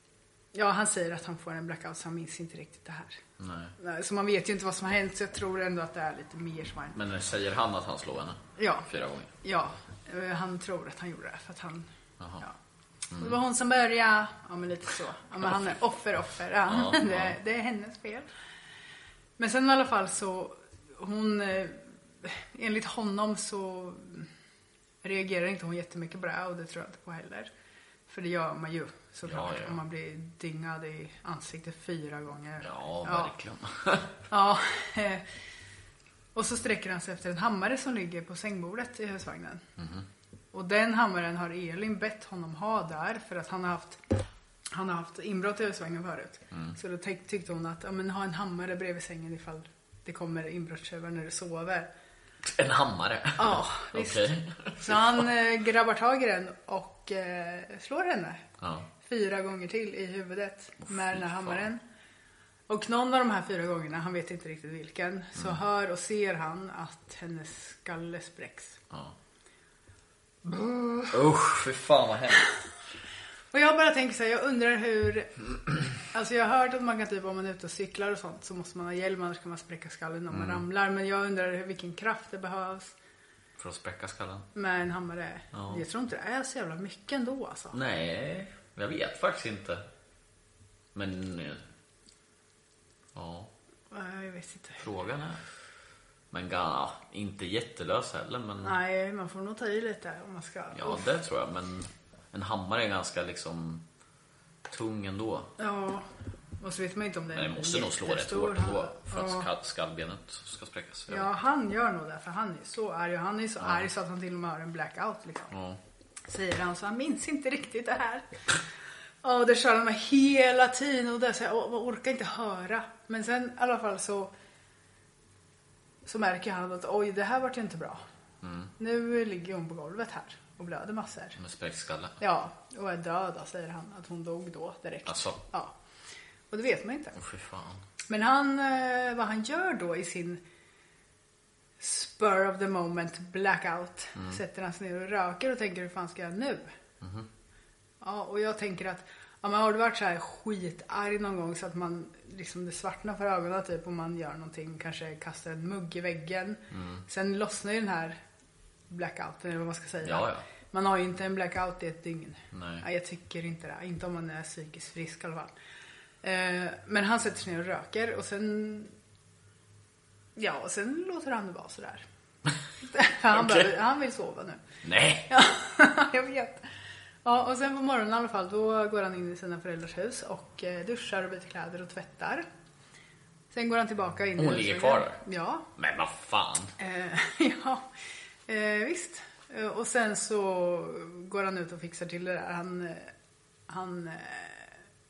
ja, han säger att han får en blackout så han minns inte riktigt det här. Nej. Nej, Så man vet ju inte vad som har hänt så jag tror ändå att det är lite mer som har hänt. Men säger han att han slår henne? Ja, Fyra gånger? ja, eh, han tror att han gjorde det för att han... Jaha. Mm. Ja. Det var hon som började. Ja, men lite så. Ja, men han är offer, offer. Ja, Ja, det, ja. är- det är hennes fel. Men sen i alla fall så, hon... eh, Enligt honom så reagerar inte hon jättemycket på det här, och det tror jag inte på heller. För det gör man ju såklart Ja, ja. om man blir dyngad i ansiktet fyra gånger. Ja, verkligen. Ja. eh, Och så sträcker han sig efter en hammare som ligger på sängbordet i husvagnen. Och den hammaren har Elin bett honom ha där för att han har haft, han har haft inbrott i husvagnen förut. Så då tyck- tyckte hon att ja, men ha en hammare bredvid sängen ifall det kommer inbrottstjuvar när du sover. En hammare? Ja, visst. Okej. Så han eh, grabbar tag i den och eh, slår henne Ja. fyra gånger till i huvudet med den här fan. hammaren. Och någon av de här fyra gångerna, han vet inte riktigt vilken, så Mm. hör och ser han att hennes skalle spräcks. ja. Usch, fy fan vad hemskt. Och jag bara tänker så här, jag undrar hur... Alltså jag har hört att man kan typ om man är ute och cyklar och sånt så måste man ha hjälm annars kan man spräcka skallen om Mm. man ramlar. Men jag undrar hur, vilken kraft det behövs För att spräcka skallen? med en hammare. Ja. Jag tror inte det är så jävla mycket ändå alltså. Nej, jag vet faktiskt inte. Men... eh, Ja, Nej, Jag vet inte. frågan är... Men Ghana, inte jättelös heller men... Nej, man får nog ta i lite om man ska. Ja, det tror jag. Men en hammare är ganska liksom tung ändå. Ja, och så vet man inte om det är Men det en måste nog slå rätt jättestor hårt hand. ändå för att ja. skall- skallbenet ska spräckas. ja, han gör nog det för han är så arg och han är så arg så att han till och med har en blackout liksom. Ja. Säger han så han minns inte riktigt det här. Ja, och det kör de med hela tiden och det är så här, "Åh, man orkar inte höra. Men sen i alla fall så så märker han att oj, det här vart ju inte bra. Mm. Nu ligger hon på golvet här och blöder massor. Med spräckt skalle. Ja, och är död då, säger han. Att hon dog då direkt. Alltså. Ja. Och det vet man inte. Åh, Fy fan. Men han, eh, vad han gör då i sin spur of the moment blackout. Mm. Sätter han sig ner och röker och tänker hur fan ska jag nu? Mm-hmm. Ja, och jag tänker att ja, men har du varit så här skitarg någon gång så att man liksom det svartnar för ögonen typ om man gör någonting, kanske kastar en mugg i väggen. Mm. Sen lossnar ju den här blackouten eller vad man ska säga. Ja, ja. Man har ju inte en blackout i ett dygn. Nej. Ja, jag tycker inte det. Inte om man är psykiskt frisk i alla fall. Eh, men han sätter sig ner och röker och sen... Ja, och sen låter han det vara sådär. han, Okej. bara, han vill sova nu. Nej! Ja, jag vet. Ja, och sen på morgonen i alla fall, då går han in i sina föräldrars hus och eh, duschar och byter kläder och tvättar. Sen går han tillbaka in i Hon ligger kvar där? Ja, Men vad fan. Eh, ja, eh, visst. Eh, och sen så går han ut och fixar till det där. Han, eh, han eh,